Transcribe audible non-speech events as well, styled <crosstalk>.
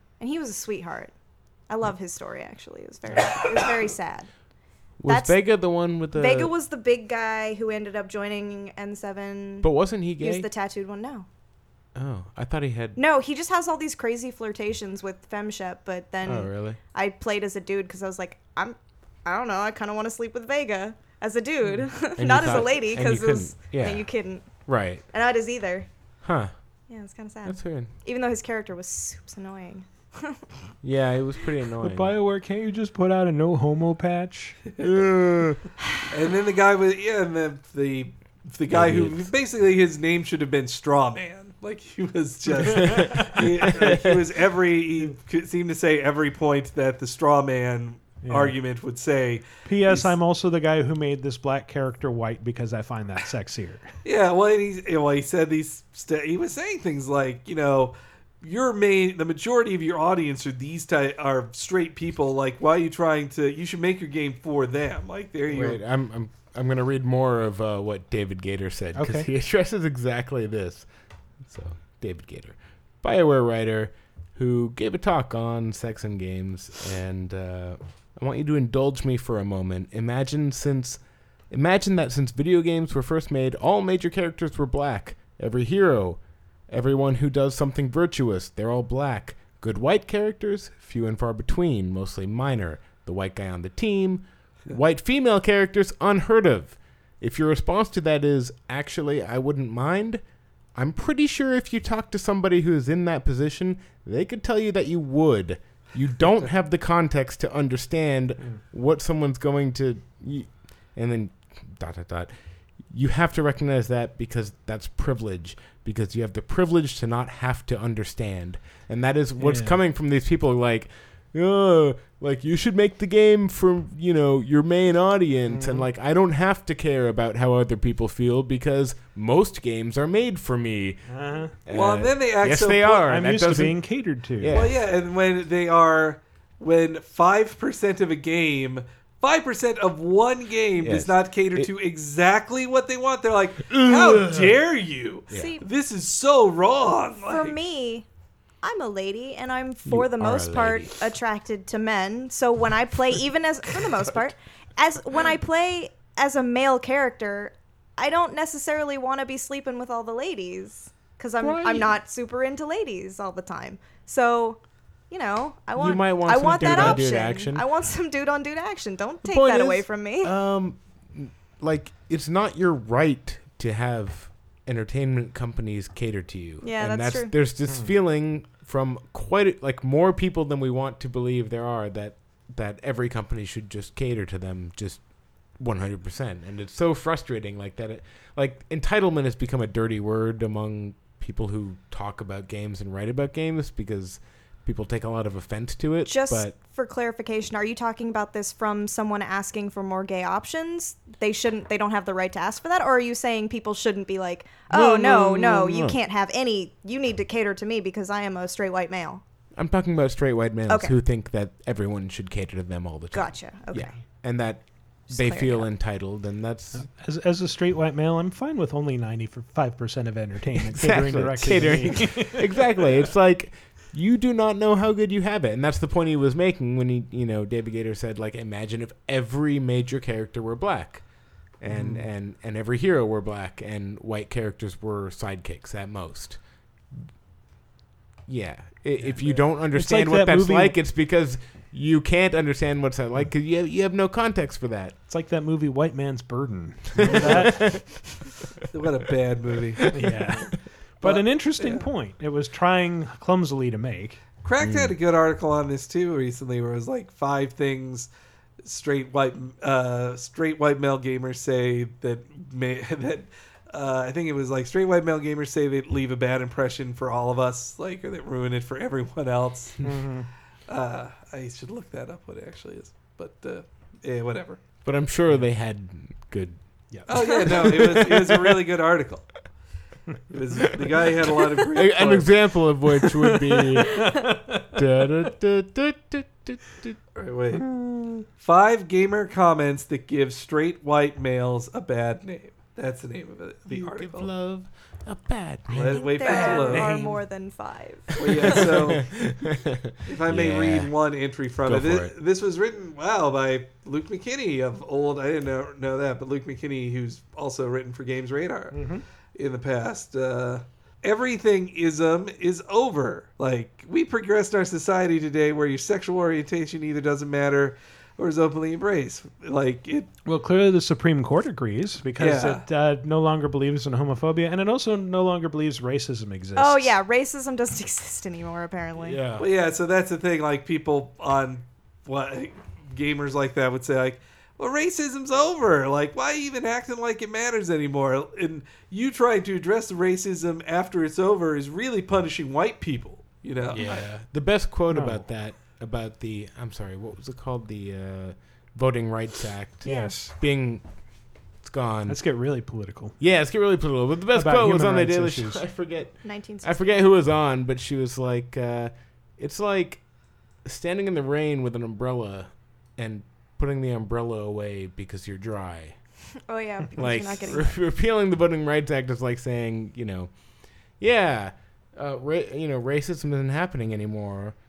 and he was a sweetheart. I love his story actually. It was very it was very sad. Was That's- Vega the one with <laughs> the. Vega was the big guy who ended up joining N7. But wasn't he He was gay? the tattooed one. No. Oh, I thought he had. No, he just has all these crazy flirtations with femshep, but then Oh, really? I played as a dude because I was like, I'm, I don't know, I kind of want to sleep with Vega as a dude, <laughs> you not as a thought- lady Mm. and you because it was, couldn't. yeah. Yeah. you couldn't, Right. and not as either. Huh. Yeah, it's kind of sad. That's weird. Even though his character was super annoying. Yeah, it was pretty But annoying. Bioware, can't you just put out a no homo patch? and then the guy with yeah, and the the, the guy who basically his name should have been Strawman. Like he was just <laughs> he, like, he was every he could seemed to say every point that the Strawman Yeah. argument would say. P.S. I'm also the guy who made this black character white because I find that <laughs> sexier. Yeah, well, and he, well, he said these. St- he was saying things like, you know, your main, the majority of your audience are these ty- are straight people. Like, why are you trying to? You should make your game for them. Like, there you. Wait, I'm I'm I'm gonna read more of uh, what David Gator said because Okay. he <laughs> addresses exactly this. So David Gator, Bioware writer, who gave a talk on sex and games, and uh, I want you to indulge me for a moment. Imagine since imagine that since video games were first made, all major characters were black. Every hero, everyone who does something virtuous, they're all black. Good white characters, few and far between, mostly minor. The white guy on the team, White female characters unheard of. If your response to that is actually I wouldn't mind, I'm pretty sure if you talk to somebody who is in that position, they could tell you that you would. You don't have the context to understand what someone's going to y- and then dot dot dot. You have to recognize that because that's privilege because you have the privilege to not have to understand. And that is what's Yeah. coming coming from these people like "Ugh, like you should make the game for you know your main audience Mm-hmm. and like i don't have to care about how other people feel because most games are made for me Uh, Uh-huh. Well, and then they act yes so they pl- are I'm and that used to doesn't- being catered to. yeah. Well, yeah, and when they are, when five percent of a game. 5% of one game Yes. does not cater It- to exactly what they want. They're like, how dare you? Yeah. See- this is <laughs> so wrong. For <laughs> me, I'm a lady, and I'm for You the are a most part lady. attracted to men. So when <laughs> I play, even as for the most part, as when I play as a male character, I don't necessarily want to be sleeping with all the ladies because I'm Right. I'm not super into ladies all the time. So. You know, I You want, might want I some want that dude-on-dude option. action. I want some dude on dude action. Don't The take point that away is, from me. Um, like it's not your right to have entertainment companies cater to you. Yeah, and that's true. There's this feeling from quite a- like more people than we want to believe there are that that every company should just cater to them just 100%. And it's so frustrating like that it, like entitlement has become a dirty word among people who talk about games and write about games because people take a lot of offense to it. Just but for clarification, are you talking about this from someone asking for more gay options? They shouldn't. They don't have the right to ask for that. Or are you saying people shouldn't be like, No, oh no, no, no, no, you no. can't have any. You need to cater to me because I am a straight white male. I'm talking about straight white males Okay. who think that everyone should cater to them all the time. Gotcha. Okay. And that Just they cleared feel entitled, and that's As, as a straight white male, I'm fine with only 95% of entertainment exactly catering directly. catering. <laughs> to me. exactly. It's like you do not know how good you have it, and that's the point he was making when he, you know, David Gator said, like, imagine if every major character were black, and Mm. and and every hero were black, and white characters were sidekicks at most. Yeah, I- if you don't understand like what that that's movie- like, it's because you can't understand what's that like because you have, you have no context for that. <laughs> It's like that movie <laughs> White Man's Burden. Remember that? <laughs> What a bad movie. yeah. But an interesting point. It was trying clumsily to make. Cracked had a good article on this too recently, where it was like five things straight white uh, straight white male gamers say that may, <laughs> that uh, I think it was like straight white male gamers say they leave a bad impression for all of us, like or that ruin it for <laughs> everyone else. Mhm. Uh, I should look that up. What it actually is, but uh, eh, whatever. But I'm sure they had good. Yeah. Oh yeah, no, it was it was a really good article. It was the guy had a lot of great An quotes. example of which would be. Alright, wait. Five gamer comments that give straight white males a bad name. That's the name of it. The article. love a bad Let- wait for it to There uh, <laughs> load. are more than five. Well, yeah, so if I may read one entry from Go it. for This, this was written wow by Luke McKinney of old. I didn't know, know that, but Luke McKinney, who's also written for Games Radar Mhm. in the past. Uh, Everything ism is over. Like we progressed in our society today, where your sexual orientation either doesn't matter or is openly embraced. Like it Well, clearly the Supreme Court agrees because Yeah. it uh, no longer believes in homophobia and it also no longer believes racism exists. Oh yeah, racism doesn't <laughs> exist anymore apparently. Well, yeah. So that's the thing. Like people on what gamers like that would say, like, "Well, racism's over. Like, why even acting like it matters anymore?" And you trying to address racism after it's over is really punishing white people. You know? Yeah. The best quote about that, about the, I'm sorry, what was it called? The uh, Voting Rights Act. Yes. Being, it's gone. Let's get really political. Yeah, it's get really political. But the best About quote was human on the rights Daily issues. Show. I forget. 1960. I forget who was on, but she was like, uh, "It's like standing in the rain with an umbrella and putting the umbrella away because you're dry." Oh yeah, because like you're not <laughs> getting re- <laughs> repealing the Voting Rights Act is like saying, you know, yeah, uh, ra- you know, racism isn't happening anymore.